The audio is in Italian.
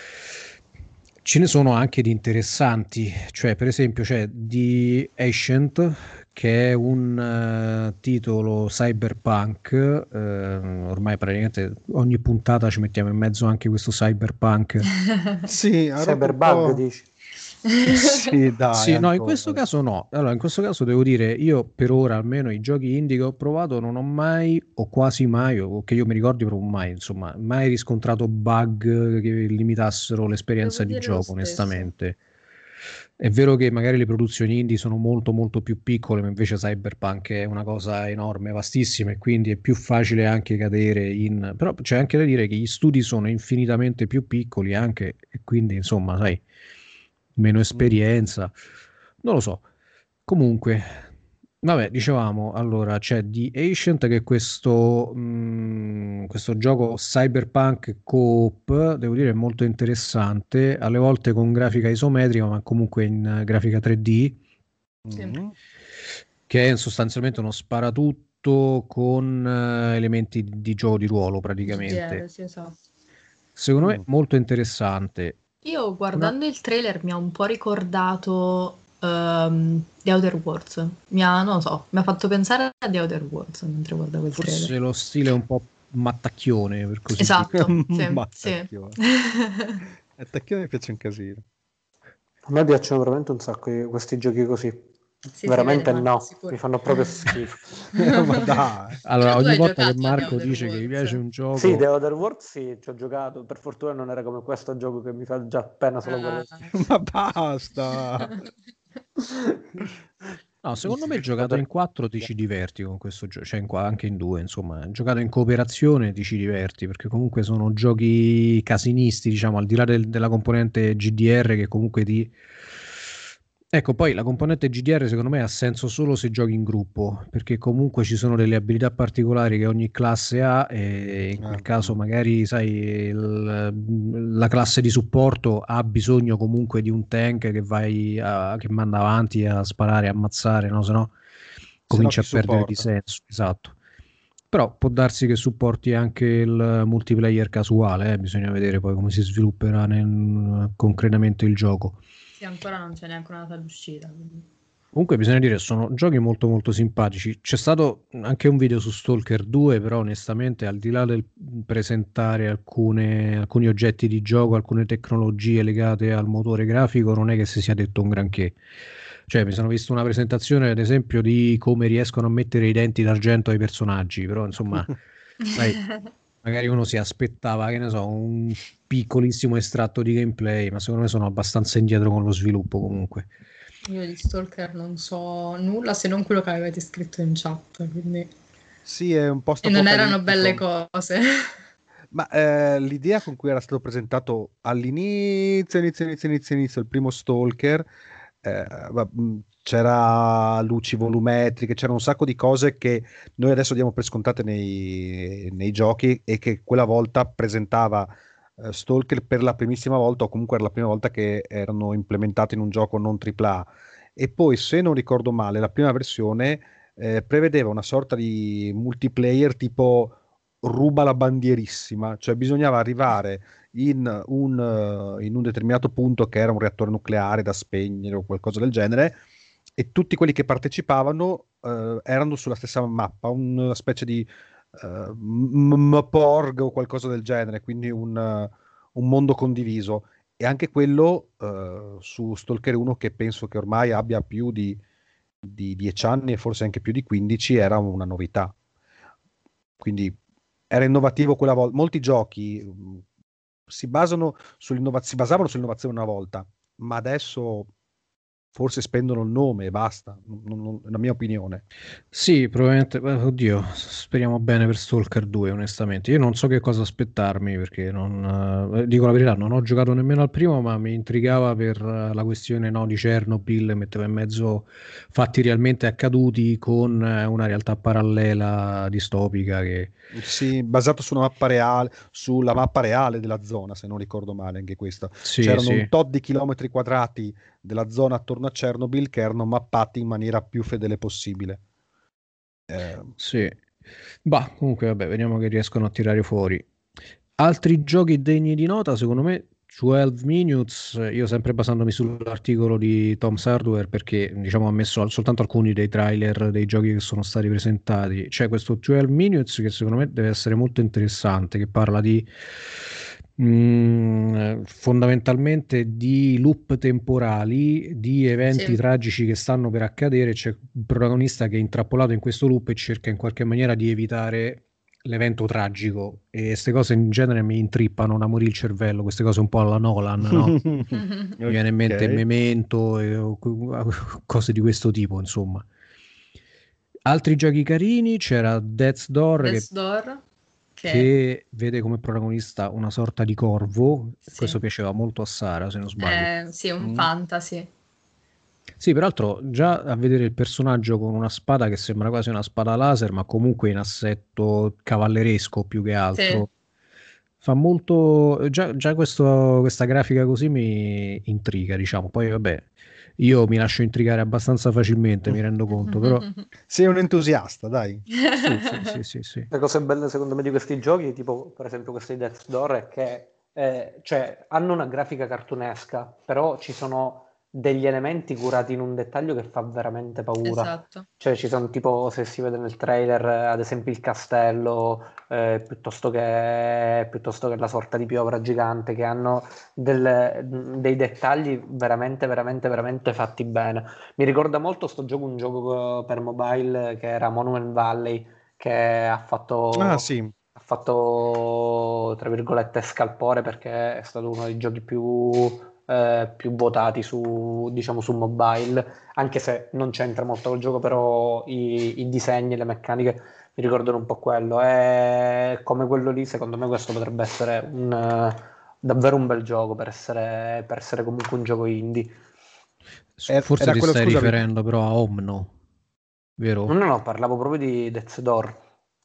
Ce ne sono anche di interessanti, cioè per esempio c'è di Ancient che è un uh, titolo cyberpunk. Uh, ormai praticamente ogni puntata ci mettiamo in mezzo anche questo cyberpunk. sì, cyberbug dici. sì, dai, sì no, in questo caso no. Allora, in questo caso devo dire, io per ora almeno i giochi indie che ho provato non ho mai o quasi mai, o che io mi ricordi proprio mai, insomma, mai riscontrato bug che limitassero l'esperienza di gioco, onestamente. È vero che magari le produzioni indie sono molto molto più piccole, ma invece Cyberpunk è una cosa enorme, vastissima e quindi è più facile anche cadere in... però c'è anche da dire che gli studi sono infinitamente più piccoli anche e quindi insomma, sai, meno esperienza. Non lo so. Comunque, Vabbè, dicevamo, allora c'è The Ancient che è questo, mh, mm, questo gioco cyberpunk coop, devo dire molto interessante, alle volte con grafica isometrica, ma comunque in grafica 3D, sì. Mm-hmm. che è sostanzialmente uno sparatutto con uh, elementi di, di, gioco di ruolo praticamente. Sì, esatto. Secondo me molto interessante. Io guardando no. il trailer mi ha un po' ricordato um, The Outer Worlds. Mi ha, non lo so, mi ha fatto pensare a The Outer Worlds mentre guardavo il Forse trailer. lo stile è un po' mattacchione, per così Esatto, sì, mattacchione. Sì. mattacchione mi piace un casino. A me piacciono veramente un sacco questi giochi così. Sì, Veramente no, mi fanno proprio schifo. Ma dai. Allora, cioè, ogni volta che Marco dice che gli piace un gioco... Sì, The Other World sì, ci ho giocato. Per fortuna non era come questo gioco che mi fa già pena solo ah. Ma basta! No, secondo me giocato in 4 ti ci diverti con questo gioco, cioè in qua, anche in 2, insomma, giocato in cooperazione ti ci diverti, perché comunque sono giochi casinisti, diciamo, al di là del, della componente GDR che comunque ti Ecco, poi la componente GDR secondo me ha senso solo se giochi in gruppo, perché comunque ci sono delle abilità particolari che ogni classe ha e in quel ah, caso magari, sai, il, la classe di supporto ha bisogno comunque di un tank che, vai a, che manda avanti a sparare, a ammazzare, no? Se no comincia a perdere di senso. Esatto. Però può darsi che supporti anche il multiplayer casuale, eh? bisogna vedere poi come si svilupperà nel, concretamente il gioco. Sì, ancora non c'è neanche una data d'uscita. Quindi. Comunque bisogna dire, sono giochi molto molto simpatici. C'è stato anche un video su Stalker 2, però onestamente al di là del presentare alcune, alcuni oggetti di gioco, alcune tecnologie legate al motore grafico, non è che si sia detto un granché. Cioè, mi sono visto una presentazione, ad esempio, di come riescono a mettere i denti d'argento ai personaggi, però insomma, dai, magari uno si aspettava, che ne so, un piccolissimo estratto di gameplay, ma secondo me sono abbastanza indietro con lo sviluppo comunque. Io di Stalker non so nulla se non quello che avete scritto in chat, quindi... Sì, è un posto... E non erano belle cose. Ma eh, l'idea con cui era stato presentato all'inizio, inizio, inizio, inizio, inizio, il primo Stalker, eh, c'era luci volumetriche, c'era un sacco di cose che noi adesso diamo per scontate nei, nei giochi e che quella volta presentava eh, Stalker per la primissima volta o comunque era la prima volta che erano implementate in un gioco non AAA e poi se non ricordo male la prima versione eh, prevedeva una sorta di multiplayer tipo ruba la bandierissima, cioè bisognava arrivare in un, uh, in un determinato punto che era un reattore nucleare da spegnere o qualcosa del genere e tutti quelli che partecipavano uh, erano sulla stessa mappa, una specie di uh, Mporg o qualcosa del genere, quindi un, uh, un mondo condiviso. E anche quello uh, su Stalker 1, che penso che ormai abbia più di, di 10 anni e forse anche più di 15, era una novità. Quindi era innovativo quella volta. Molti giochi si, basano si basavano sull'innovazione una volta, ma adesso forse spendono il nome e basta, non, non, la mia opinione. Sì, probabilmente, oddio, speriamo bene per Stalker 2, onestamente. Io non so che cosa aspettarmi perché non, eh, dico la verità, non ho giocato nemmeno al primo, ma mi intrigava per uh, la questione no, di Chernobyl, metteva in mezzo fatti realmente accaduti con uh, una realtà parallela distopica che... Sì, basato su una mappa reale, sulla mappa reale della zona, se non ricordo male anche questa. Sì, C'erano sì. un tot di chilometri quadrati della zona attorno a Chernobyl che erano mappati in maniera più fedele possibile. Eh... Sì, bah, comunque vabbè, vediamo che riescono a tirare fuori. Altri giochi degni di nota, secondo me, 12 Minutes, io sempre basandomi sull'articolo di Tom Hardware perché diciamo ha messo soltanto alcuni dei trailer dei giochi che sono stati presentati. C'è questo 12 Minutes che secondo me deve essere molto interessante, che parla di Mm, fondamentalmente di loop temporali, di eventi sì. tragici che stanno per accadere. C'è un protagonista che è intrappolato in questo loop e cerca in qualche maniera di evitare l'evento tragico. E queste cose in genere mi intrippano da morire il cervello. Queste cose un po' alla Nolan, no? mi viene in mente okay. Memento e cose di questo tipo, insomma. Altri giochi carini c'era Death's Door. Death's che... Door che... che vede come protagonista una sorta di corvo. Sì. Questo piaceva molto a Sara, se non sbaglio. Eh, sì, un mm. fantasy. Sì, peraltro già a vedere il personaggio con una spada che sembra quasi una spada laser, ma comunque in assetto cavalleresco più che altro. Sì. Fa molto. Già, già questo, questa grafica così mi intriga, diciamo. Poi, vabbè, io mi lascio intrigare abbastanza facilmente, mi rendo conto, però... Sei un entusiasta, dai. sì, sì, sì, sì, sì. Le cose belle secondo me di questi giochi, tipo per esempio questi Death Door, è che eh, cioè, hanno una grafica cartunesca, però ci sono degli elementi curati in un dettaglio che fa veramente paura. Esatto. Cioè ci sono tipo, se si vede nel trailer, ad esempio il castello, eh, piuttosto, che, piuttosto che la sorta di piovra gigante, che hanno del, dei dettagli veramente, veramente, veramente fatti bene. Mi ricorda molto sto gioco, un gioco per mobile che era Monument Valley, che ha fatto... Ah, sì. Ha fatto, tra virgolette, scalpore perché è stato uno dei giochi più eh, più votati su, diciamo, su mobile, anche se non c'entra molto col gioco, però i, i disegni e le meccaniche mi ricordano un po' quello. E come quello lì, secondo me questo potrebbe essere un, davvero un bel gioco per essere, per essere comunque un gioco indie. Eh, forse ti stai scusami. riferendo però a Omno, vero? No, no, parlavo proprio di Death Door.